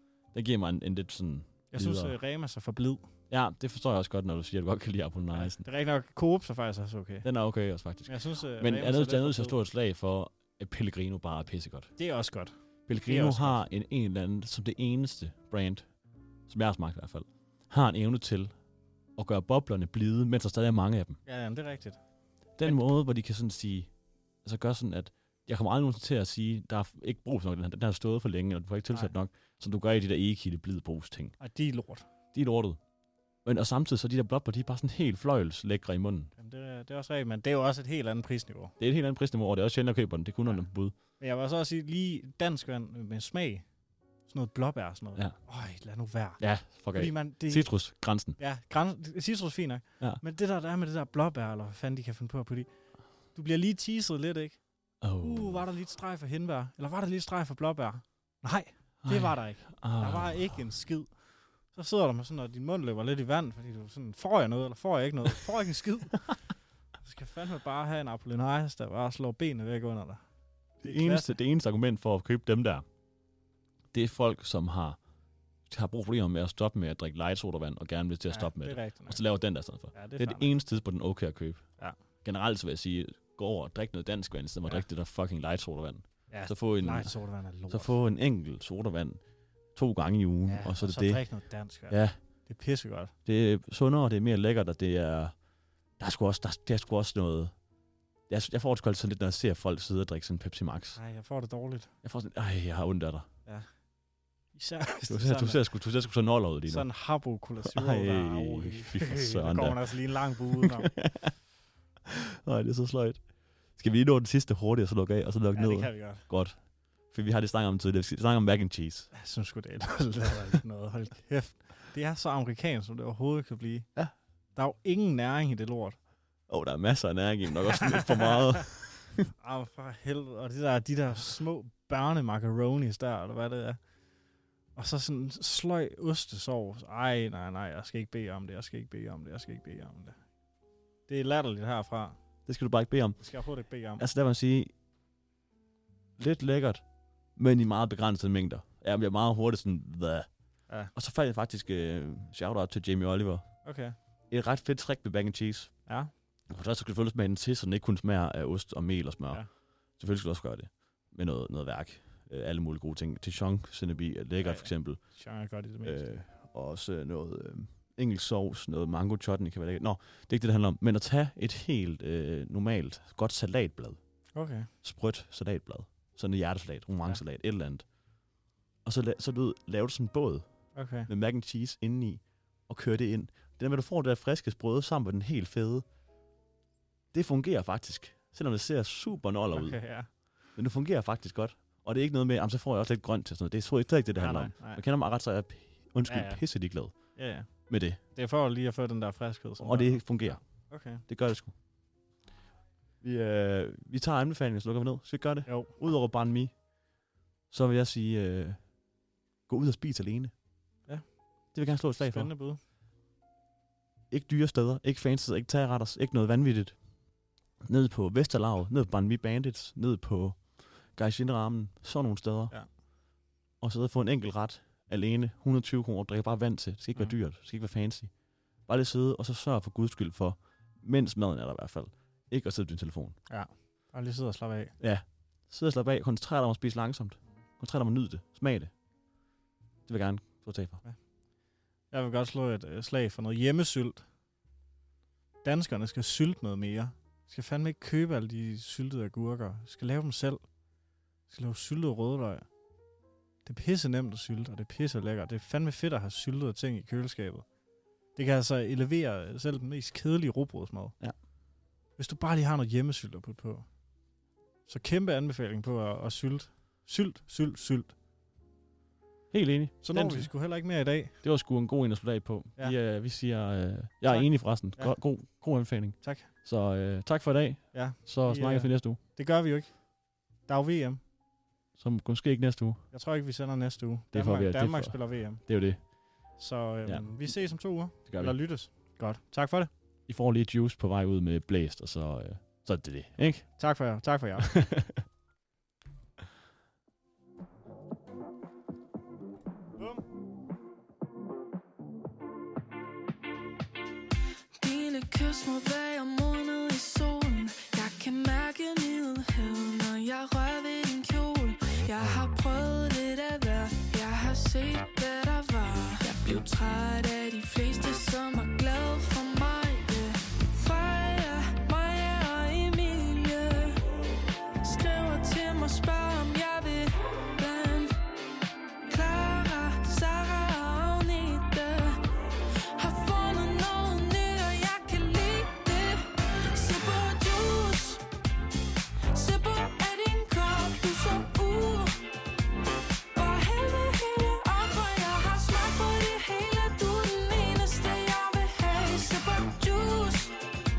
Det giver mig en, en lidt sådan... Jeg synes, Videre. at Remas er for blid. Ja, det forstår jeg også godt, når du siger, at du godt kan lide Ja, Apollinaisen. Det er rigtig nok. Coop er faktisk også okay. Den er okay også, faktisk. Men jeg synes, at Men Remas jeg er nødt lidt til, jeg er for nødt til at blid. slå et slag for, at Pellegrino bare er pissegodt. Det er også godt. Det er Pellegrino også har en, en eller anden, som det eneste brand, som jeg har smagt i hvert fald, har en evne til at gøre boblerne blide, mens der stadig er mange af dem. Ja, jamen, det er rigtigt. Den måde, hvor de kan sådan sige, altså gøre sådan, at jeg kommer aldrig nogensinde til at sige, der er f- ikke brug for nok, den her, den her har stået for længe, eller du får ikke tilsat Nej. nok, som du gør i de der egekilde blide brugs ting. Og de er lort. De er lortet. Men og samtidig så er de der blobler, de er bare sådan helt fløjels lækre i munden. Jamen, det, er, det er også rigtigt, men det er jo også et helt andet prisniveau. Det er et helt andet prisniveau, og det er også sjældent at købe den. Det kunne Ja. ja. under bud. Men jeg vil også også sige, lige dansk vand med smag. Sådan noget blåbær og sådan noget. Ja. Øj, lad nu være. Ja, fuck Fordi af. man, det, Citrus, grænsen. ja, græn, citrus er fint nok. Ja. Men det der, der er med det der blåbær, eller hvad fanden de kan finde på at putte i. Du bliver lige teaset lidt, ikke? Oh. Uh, var der lige et streg for henbær? Eller var der lige et streg for blåbær? Nej, det var der ikke. Ah. Der var ikke en skid. Så sidder du med sådan, og din mund løber lidt i vand, fordi du sådan, får jeg noget, eller får jeg ikke noget? Får jeg ikke en skid? Så skal fandme bare have en Apollinaris, der bare slår benene væk under dig. det, eneste, det eneste argument for at købe dem der, det er folk, som har, har brug problemer med at stoppe med at drikke light sodavand, og gerne vil til at stoppe med ja, det. det. er rigtigt nok. Og så laver den der i stedet for. Ja, Det er det eneste tidspunkt, den er okay at købe. Ja. Generelt så vil jeg sige, gå over og drik noget dansk vand, i stedet for Ja. at drikke det der fucking light sodavand. Ja, Så få en, Nej, sodavand er lort. så få en enkelt sodavand to gange i ugen, og så er så det det. drik noget dansk. Ja. Ja, Det er pissegodt. det er sundere, det er mere lækkert, og det er... Der er sgu også, der, der er sgu også noget... Jeg, jeg får det sgu altid sådan lidt, når jeg ser folk sidde og drikke sådan en Pepsi Max. Nej, jeg får det dårligt. Jeg får sådan, ej, jeg har ondt af dig. Især hvis Du det er ser, sådan, du ser, sgu, du ser sgu så noller ud lige nu. sådan en habo cola zero, Ej, der er oh, fy for søren Der går da. man altså lige en lang bue udenom. Nej, det er så sløjt. Skal vi lige nå den sidste hurtigt, og så lukke af, og så lukke ja, ned? det kan vi godt. Godt. For vi har det snakket om tidligere. Vi skal snakke om mac and cheese. Jeg synes sgu, det er lidt noget. Hold kæft. Det er så amerikansk, som det overhovedet kan blive. Ja. Der er jo ingen næring i det lort. Åh, oh, der er masser af næring i, men nok også lidt for meget. Ah, for helvede. Og de der, de der små børne macaronis der, eller hvad det er. Og så sådan sløj ostesovs. Ej, nej, nej, jeg skal ikke bede om det, jeg skal ikke bede om det, jeg skal ikke bede om det. Det er latterligt herfra. Det skal du bare ikke bede om. Det skal jeg overhovedet ikke bede om. Altså, der vil jeg sige, lidt lækkert, men i meget begrænsede mængder. Jeg bliver meget hurtigt sådan, hvad? Ja. Og så fandt jeg faktisk øh, shout-out til Jamie Oliver. Okay. Et ret fedt trick med mac and cheese. Ja. Og så skal du selvfølgelig smage den til, så den ikke kun smager af ost og mel og smør. Ja. Ja. Selvfølgelig skal du også gøre det med noget, noget værk. Øh, alle mulige gode ting. Dijon sennebi er lækkert Ja, ja, ja. ja. for eksempel. Genre er godt i det mindste. Øh, og også øh, noget øh, engelsk sovs, noget mango chutney kan være lækkert. Nå, det er ikke det, det handler om. Men at tage et helt øh, normalt, godt salatblad, Okay. sprødt salatblad, sådan et hjertesalat, romansalat, ja. et eller andet, og så, la- så du ved, lave det sådan en båd, Okay. med mac and cheese indeni, og kører det ind. Det der med, at du får det der friske sprøde sammen med den helt fede, det fungerer faktisk. Selvom det ser super noller okay. ud. Okay, ja. Men det fungerer faktisk godt. Og det er ikke noget med, jamen, så får jeg også lidt grønt til sådan noget. Det tror jeg slet ikke, det, det Nej, handler nej, om. nej. Man kender mig ret, så er jeg p- undskyld, Ja, ja, ja. ja. pisse ligeglad Ja, ja. med det. Det er for lige at få den der friskhed. sådan Og der. det fungerer. Okay. Det gør det sgu. Vi, øh, vi tager anbefalingen, så lukker vi ned. Skal vi gøre det? Jo. Udover Banh Mi, så vil jeg sige, øh, gå ud og spis alene. Ja. Det vil jeg gerne slå et slag for. Spændende bud. Ikke dyre steder, ikke fancy, ikke tageretters, ikke noget vanvittigt. Ned på Vesterlaget, ned på Banh Mi Bandits, ned på Gaishinramen, sådan nogle steder. Ja. Og sidde og få en enkelt ret alene, 120 kroner, drikke bare vand til. Det skal ikke Mhm. være dyrt, det skal ikke være fancy. Bare lige sidde, og så sørg for guds skyld for, mens maden er der i hvert fald, ikke at sidde på din telefon. Og lige sidde og slappe af. Sid og slap af, koncentrer dig om at spise langsomt. Koncentrer dig om at nyde det, smag det. Det vil jeg gerne få tag for. Jeg vil godt slå et øh, slag for noget hjemmesylt. Danskerne skal sylte noget mere. De skal fandme ikke købe alle de syltede agurker. De skal lave dem selv. De skal lave syltede rødløg. Det er pisse nemt at sylte, og det er pisse lækkert. Det er fandme fedt at have syltede ting i køleskabet. Det kan altså elevere øh, selv den mest kedelige robrødsmad. Ja. Hvis du bare lige har noget hjemmesylt at putte på. Så kæmpe anbefaling på at, at sylte. Sylt, sylt, sylt. Helt enig. Så når Den- vi sgu heller ikke mere i dag. Det var sgu en god en at slutte af på. Ja. Ja. Vi, øh, vi siger, øh, jeg er Tak. enig forresten. Ja. Ja. God, god, god anbefaling. Tak. Så øh, tak for i dag. Ja, Så vi, snakkes vi øh, næste uge. Det gør vi jo ikke. Der er jo VM. Så måske ikke næste uge. Jeg tror ikke, vi sender næste uge. Det er for Danmark, at være- det er Danmark for- spiller VM. Det er jo det. Så øhm, ja. Ja. vi ses om to uger. Det gør Eller vi. lyttes. Godt. Tak for det. I får lige juice på vej ud med blæst, og så, øh, så er det det. Ikke? Tak for jer. Tak for jer. Dine kys mod bag og mundet i solen Jeg kan mærke middelheden, når jeg rører ved din kjole Jeg har prøvet lidt af hver, jeg har set hvad der var Jeg blev træt af de fleste, som er glade for mig yeah. Freja, Maja og Emilie Skriver til mig, spørger om jeg vil vand Clara, Sara og Agnete har fundet noget nyt, og jeg kan lide det. Sip på juice. Sip på af din kop, du så ud. Og hæld det hele op, og jeg har smagt på det hele. Du er den eneste, jeg vil have. Sip på juice.